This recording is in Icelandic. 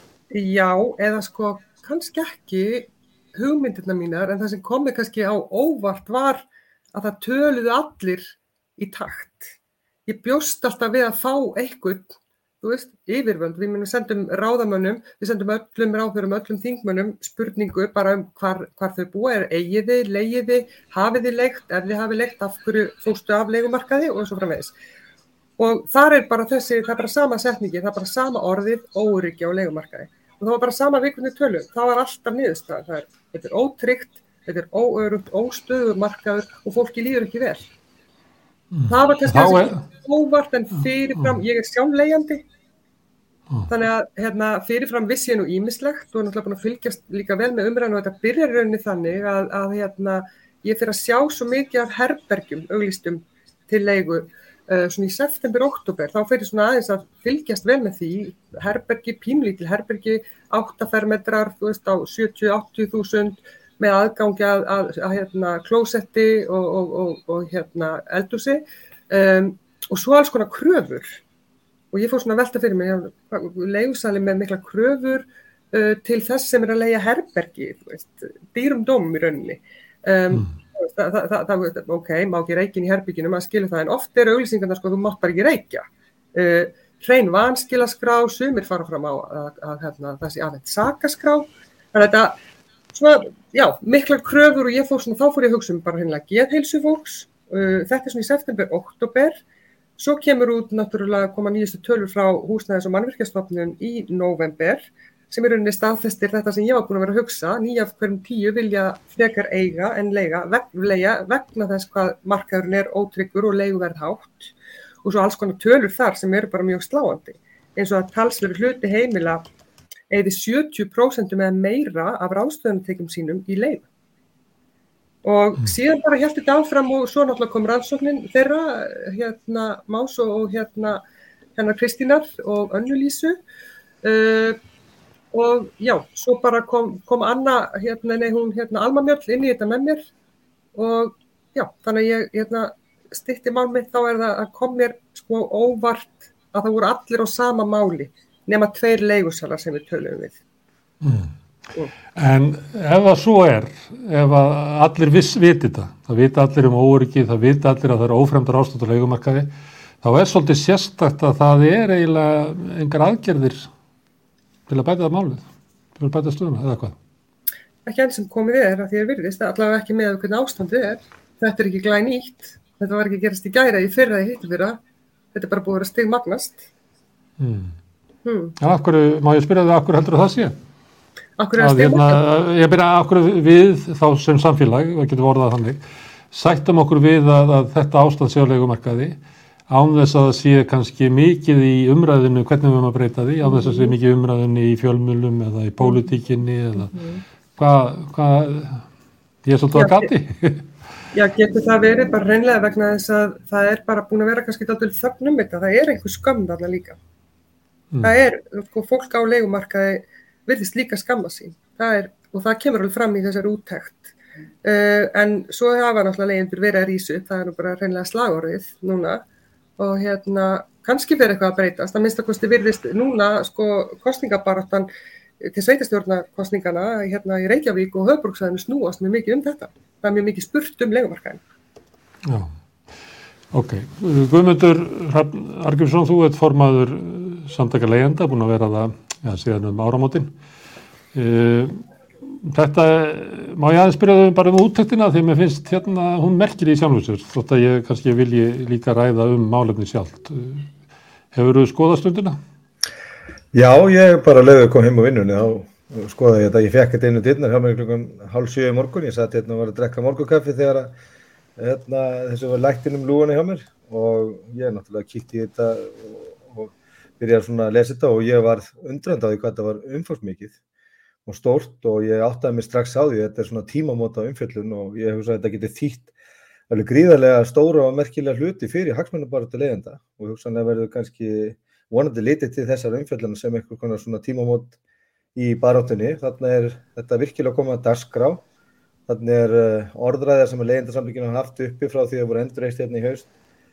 Já, eða sko kannski ekki hugmyndirna mínar en það sem komið kannski á óvart var að það töluðu allir í takt. Ég bjóst alltaf við að fá eitthvað, þú veist, yfirvöld. Við munum sendum ráðamönnum, við sendum öllum ráðfjörum, öllum þingmönnum spurningu bara um hvar, hvar þau búa, er eigiði, leigiði, hafiði leikt, ef þið hafið leikt, af hverju fóstu af leikumarkaði og svo framvegis. Og þar er bara þessi, það er bara sama setningi, það er bara sama orðið, óryggja og leikumarkaði og það var bara sama vikunni tölu, það var alltaf niðurstað, það er, þetta er ótryggt, þetta er óörugt, óstöður markaður og fólki líður ekki vel. Mm. Það var kannski þessi óvart en fyrirfram, mm. ég er sjálflegjandi, mm. þannig að hérna, fyrirfram vissi ég nú ímislegt og er náttúrulega búin að fylgjast líka vel með umræðinu og þetta byrjar rauninni þannig að, að hérna, ég fyrir að sjá svo mikið af herbergjum, auglistum til leigu svona í september-oktober, þá fyrir svona aðeins að fylgjast vel með því. Herbergi, pínlítil herbergi, 8 fermetrar, þú veist, á 70-80 þúsund með aðgangi að, að, að hérna, klósetti og, og, og, og hérna, eldúsi um, og svo alls konar kröfur. Og ég fór svona velta fyrir mig, leiðsali með mikla kröfur uh, til þess sem er að leiða herbergi, þú veist, dýrum dóm í rauninni. Um, mm það, það, það, ok, má ekki reikin í herbygginu, maður skilur það, en oft eru auglýsingarna sko, þú mátt bara ekki reykja. Uh, hrein vanskilaskrá, sumir fara fram á að, að það sé aðeins sakaskrá, þannig að þetta, svona, já, miklar kröfur og ég fór svona, þá fór ég að hugsa um bara hennilega geðheilsu fólks, uh, þetta er svona í september, oktober, svo kemur út náttúrulega koma nýjastu tölur frá húsnæðis og mannvirkjastofnun í november, sem er rauninni staðfestir þetta sem ég var búin að vera að hugsa, nýja af hverjum tíu vilja frekar eiga en leiga, vegna, vegna þess hvað markaðurinn er ótryggur og leiguverð hátt og svo alls konar tölur þar sem eru bara mjög sláandi. Eins og að talsveru hluti heimila eða 70% eða meira af ráðstöðunartekjum sínum í leigu og mm. síðan bara heldur þetta áfram og svo náttúrulega kom rannsóknin þeirra hérna Más og hérna hérna Kristínar og Önnulísu uh, og já, svo bara kom, kom Anna, hérna, nei, hún, hérna, Alma Mjöll inn í þetta með mér og já, þannig að ég, hérna, stitti mál mitt, þá er það að kom mér sko óvart að það voru allir á sama máli, nema tveir leigusalar sem við töluðum við. Mm. Mm. En ef það svo er, ef allir viss viti þetta, það viti allir um óryggi, það viti allir að það eru ófremdar ástöld á leigumarkaði, þá er svolítið sérstakt að það er eiginlega engar aðgerðir til að bæta það málið, til að bæta stöðuna eða hvað? ekki enn sem komið er að því er virðist, allavega ekki með hvernig ástandið er. Þetta er ekki glæð nýtt, þetta var ekki gerast í gæra í fyrra í hittu fyrra, þetta er bara búið að vera stigmagnast. Mm. Hmm. En af hverju, má ég spyrja þig, af hverju heldur það sé? Akkur er Að, að hérna, stigmagnast? ég byrja af hverju við þá sem samfélag, við getum orðað þannig, sættum okkur við að, að þetta ástand sé á leikumarkaði án þess að það sé kannski mikið í umræðinu hvernig við erum að breyta því, án þess að sé mikið í umræðinu í fjölmjölum eða í pólitíkinni eða hvað, hva, ég er svolítið að gati. Já, getur það verið bara reynlega vegna þess að það er bara búin að vera kannski dálítið þögn um þetta, það er einhver skömm þarna líka. Það er, sko, fólk á leigumarkaði virðist líka skamma sín, það er, og það kemur alveg fram í þessari úttækt. Uh, en svo hafa náttúrulega leyendur verið að rísu, það er nú bara reynlega slagorðið núna og hérna kannski verið eitthvað að breytast, að minnstakosti virðist núna sko kostningabaráttan til sveitastjórnarkostningana hérna í Reykjavík og Höfbruksæðinu snúast mjög mikið um þetta. Það er mjög mikið spurt um leigumarkaðin. Já, ok. Guðmundur Hrafn Argjursson, þú ert formaður samtaka leyenda, búin að vera það ja, síðan um áramótin. Uh, þetta, má ég aðeins byrja bara um úttektina því mér finnst hérna, hún merkir í sjálfsögur, þótt að ég kannski vilji líka ræða um málefni sjálft. Hefur þú skoðað stundina? Já, ég bara lögðu að koma heim á vinnunni þá skoða ég þetta, ég fekk þetta einu dyrnar hjá mig klukkan hálf sjö í morgun, ég satt hérna og var að drekka morgukaffi þegar að hérna, þessu var lægt inn um lúuna hjá mér og ég náttúrulega kíkti í þetta og, og byrjaði svona að lesa þetta og ég var undrand á því hvað þetta var umfórsmikið og stórt og ég áttaði mig strax á því þetta er svona tímamóta umfjöllun og ég hef svo að þetta geti þýtt alveg gríðarlega stóra og merkilega hluti fyrir hagsmennubaratu leiðenda og hugsanlega verður kannski vonandi litið til þessar umfjölluna sem eitthvað konar svona tímamót í barátunni. Þannig er þetta virkilega komið að dagskrá. Þannig er orðræðar sem að leyendasamlinginu hafa haft uppi frá því að voru endurreist hérna í haust.